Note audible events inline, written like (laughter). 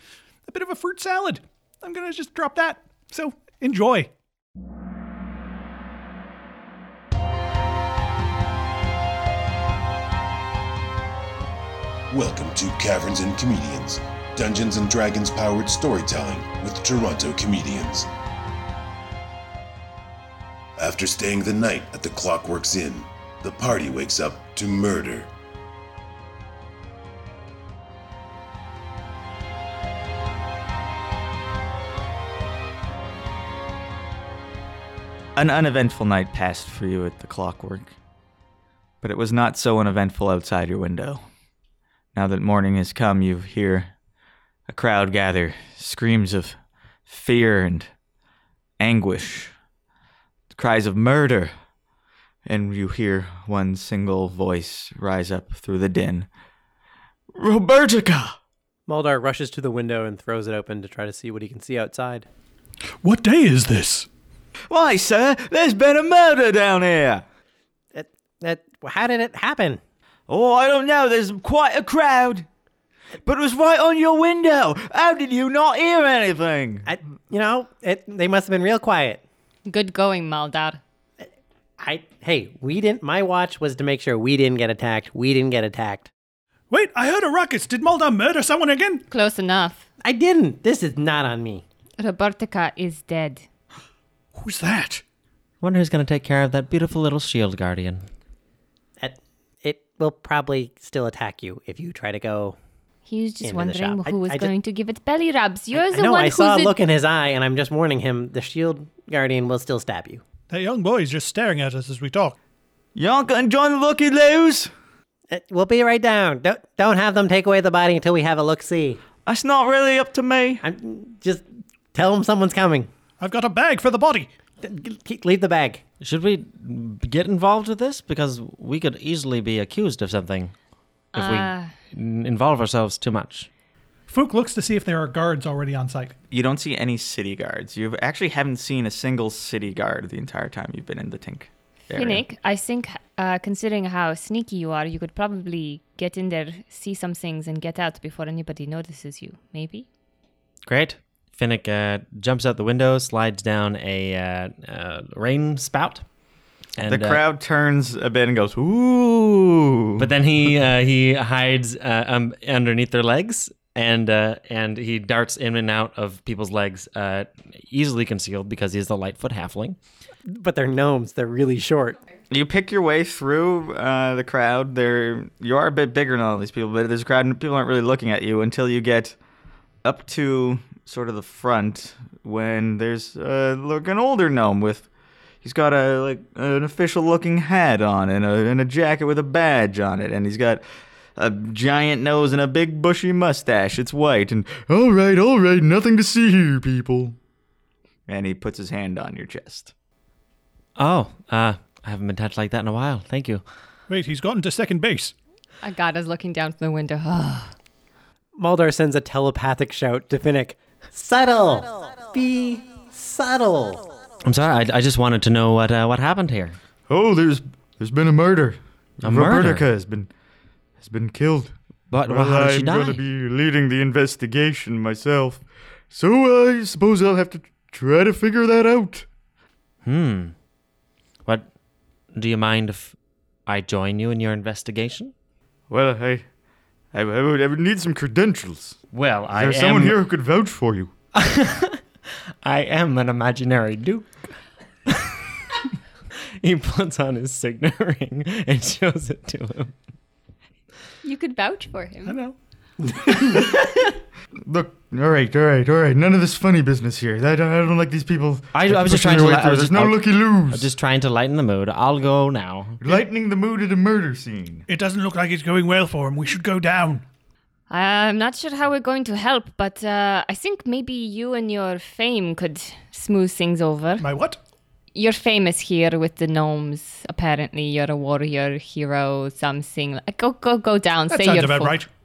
a bit of a fruit salad. I'm going to just drop that. So enjoy. Welcome to Caverns and Comedians, Dungeons and Dragons powered storytelling with Toronto comedians. After staying the night at the Clockworks Inn, the party wakes up to murder. An uneventful night passed for you at the clockwork, but it was not so uneventful outside your window. Now that morning has come, you hear a crowd gather, screams of fear and anguish, cries of murder, and you hear one single voice rise up through the din Robertica! Maldar rushes to the window and throws it open to try to see what he can see outside. What day is this? Why, sir, there's been a murder down here! That, that, how did it happen? Oh, I don't know. There's quite a crowd. But it was right on your window. How did you not hear anything? I, you know, it, they must have been real quiet. Good going, Maldar. I, hey, we didn't. My watch was to make sure we didn't get attacked. We didn't get attacked. Wait, I heard a ruckus. Did Mulder murder someone again? Close enough. I didn't. This is not on me. Robertica is dead. Who's that? Wonder who's going to take care of that beautiful little shield guardian. That, it will probably still attack you if you try to go. He was just Into the wondering shop. who I- was I ju- going to give it belly rubs. You're the no, one I who's saw a in- look in his eye, and I'm just warning him. The shield guardian will still stab you. That young boy is just staring at us as we talk. You aren't going to join the Lucky Loos? Uh, we'll be right down. Don't don't have them take away the body until we have a look. See, That's not really up to me. I'm just tell them someone's coming. I've got a bag for the body. D- g- keep- Leave the bag. Should we b- get involved with this? Because we could easily be accused of something if we n- involve ourselves too much. Fook looks to see if there are guards already on site. You don't see any city guards. You actually haven't seen a single city guard the entire time you've been in the Tink. area. Finnick, I think, uh, considering how sneaky you are, you could probably get in there, see some things, and get out before anybody notices you. Maybe? Great. Finnick uh, jumps out the window, slides down a uh, uh, rain spout. And, The uh, crowd turns a bit and goes, ooh. but then he (laughs) uh, he hides uh, um, underneath their legs and uh, and he darts in and out of people's legs, uh, easily concealed because he's the Lightfoot halfling. But they're gnomes. They're really short. you pick your way through uh, the crowd. There, you are a bit bigger than all these people, but there's a crowd and people aren't really looking at you until you get up to sort of the front when there's uh, like an older gnome with. He's got a like an official looking hat on and a, and a jacket with a badge on it, and he's got a giant nose and a big bushy mustache. It's white and all right, all right, nothing to see here, people. And he puts his hand on your chest. Oh, uh, I haven't been touched like that in a while. Thank you. Wait, he's gotten to second base. Agata's looking down from the window. (sighs) Maldar sends a telepathic shout to Finnick. Subtle. Be subtle. I'm sorry. I, I just wanted to know what uh, what happened here. Oh, there's there's been a murder. A murder? Robertica has been has been killed. But Well, how did she I'm die? gonna be leading the investigation myself, so I suppose I'll have to try to figure that out. Hmm. What? Do you mind if I join you in your investigation? Well, I I, I, would, I would need some credentials. Well, I There's someone here who could vouch for you. I am an imaginary duke. (laughs) he puts on his signet (laughs) ring and shows it to him. you could vouch for him. know. Look, all right, all right, all right. None of this funny business here. I don't, I don't like these people. I- I was just trying pushing their to way la- I through. was There's just- no I- looky loos. Just trying to lighten the mood. I'll go now. lightening the mood at a murder scene. It doesn't look like it's going well for him. We should go down. I'm not sure how we're going to help, but uh, I think maybe you and your fame could smooth things over. My what? You're famous here with the gnomes. Apparently, you're a warrior hero. Something. Go, go, go down. That Say sounds your about full- right.